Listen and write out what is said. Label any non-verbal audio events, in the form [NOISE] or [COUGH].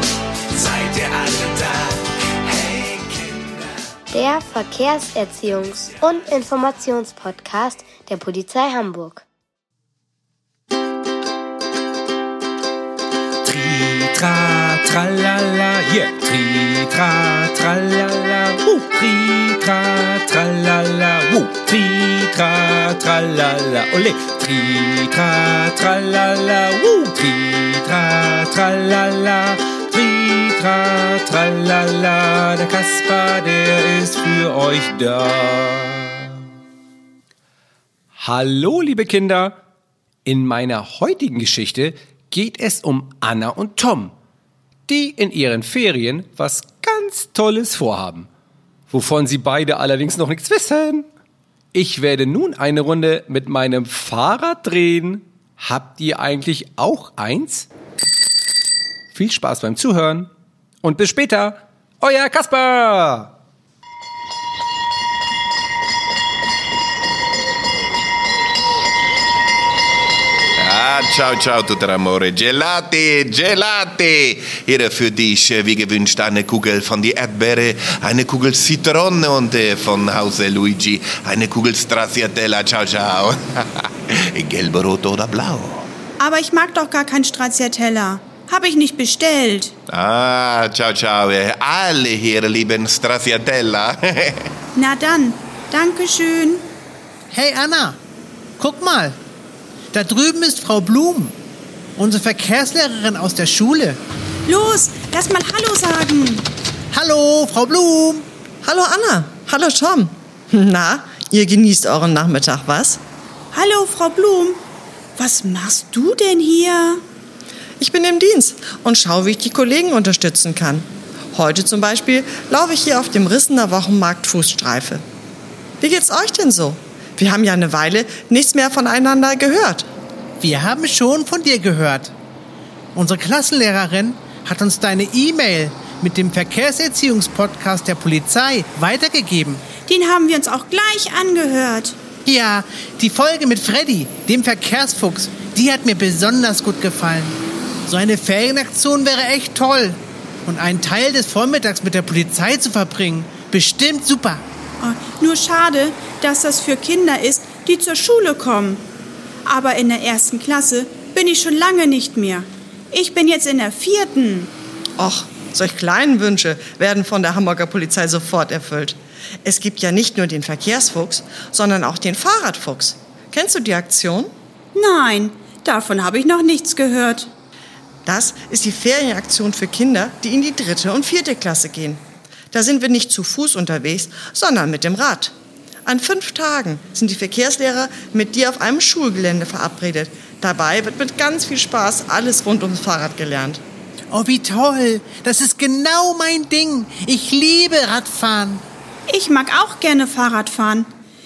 Verkehrserziehungs- und Informationspodcast der Polizei Hamburg. Tri, tra, tralala, yeah. Tri, tra, tralala, wuh. Tri, tra, tralala, wuh. Tri, tra, tralala, ole. Tri, tra, tralala, wuh. Tri, tra, tralala, tra, tralala. Der Kasper, der ist für euch da. Hallo, liebe Kinder. In meiner heutigen Geschichte geht es um Anna und Tom, die in ihren Ferien was ganz Tolles vorhaben, wovon sie beide allerdings noch nichts wissen. Ich werde nun eine Runde mit meinem Fahrrad drehen. Habt ihr eigentlich auch eins? Viel Spaß beim Zuhören und bis später. Euer Kasper! Ah, ciao, ciao, tutter Amore. Gelati, Gelati. Hier für dich, wie gewünscht, eine Kugel von die Erdbeere, eine Kugel Zitrone und äh, von Hause Luigi eine Kugel Stracciatella. Ciao, ciao. [LAUGHS] Gelb, rot oder blau? Aber ich mag doch gar kein Stracciatella. Habe ich nicht bestellt. Ah, ciao, ciao. Äh, Alle hier lieben Stracciatella. [LAUGHS] Na dann, Dankeschön. Hey Anna, guck mal. Da drüben ist Frau Blum, unsere Verkehrslehrerin aus der Schule. Los, lass mal Hallo sagen. Hallo, Frau Blum. Hallo Anna. Hallo Tom. [LAUGHS] Na, ihr genießt euren Nachmittag, was? Hallo, Frau Blum. Was machst du denn hier? Ich bin im Dienst und schaue, wie ich die Kollegen unterstützen kann. Heute zum Beispiel laufe ich hier auf dem Rissener Wochenmarkt Fußstreife. Wie geht's euch denn so? Wir haben ja eine Weile nichts mehr voneinander gehört. Wir haben schon von dir gehört. Unsere Klassenlehrerin hat uns deine E-Mail mit dem Verkehrserziehungspodcast der Polizei weitergegeben. Den haben wir uns auch gleich angehört. Ja, die Folge mit Freddy, dem Verkehrsfuchs, die hat mir besonders gut gefallen. So eine Ferienaktion wäre echt toll. Und einen Teil des Vormittags mit der Polizei zu verbringen, bestimmt super. Oh, nur schade, dass das für Kinder ist, die zur Schule kommen. Aber in der ersten Klasse bin ich schon lange nicht mehr. Ich bin jetzt in der vierten. Och, solch kleinen Wünsche werden von der Hamburger Polizei sofort erfüllt. Es gibt ja nicht nur den Verkehrsfuchs, sondern auch den Fahrradfuchs. Kennst du die Aktion? Nein, davon habe ich noch nichts gehört. Das ist die Ferienaktion für Kinder, die in die dritte und vierte Klasse gehen. Da sind wir nicht zu Fuß unterwegs, sondern mit dem Rad. An fünf Tagen sind die Verkehrslehrer mit dir auf einem Schulgelände verabredet. Dabei wird mit ganz viel Spaß alles rund ums Fahrrad gelernt. Oh, wie toll. Das ist genau mein Ding. Ich liebe Radfahren. Ich mag auch gerne Fahrrad fahren,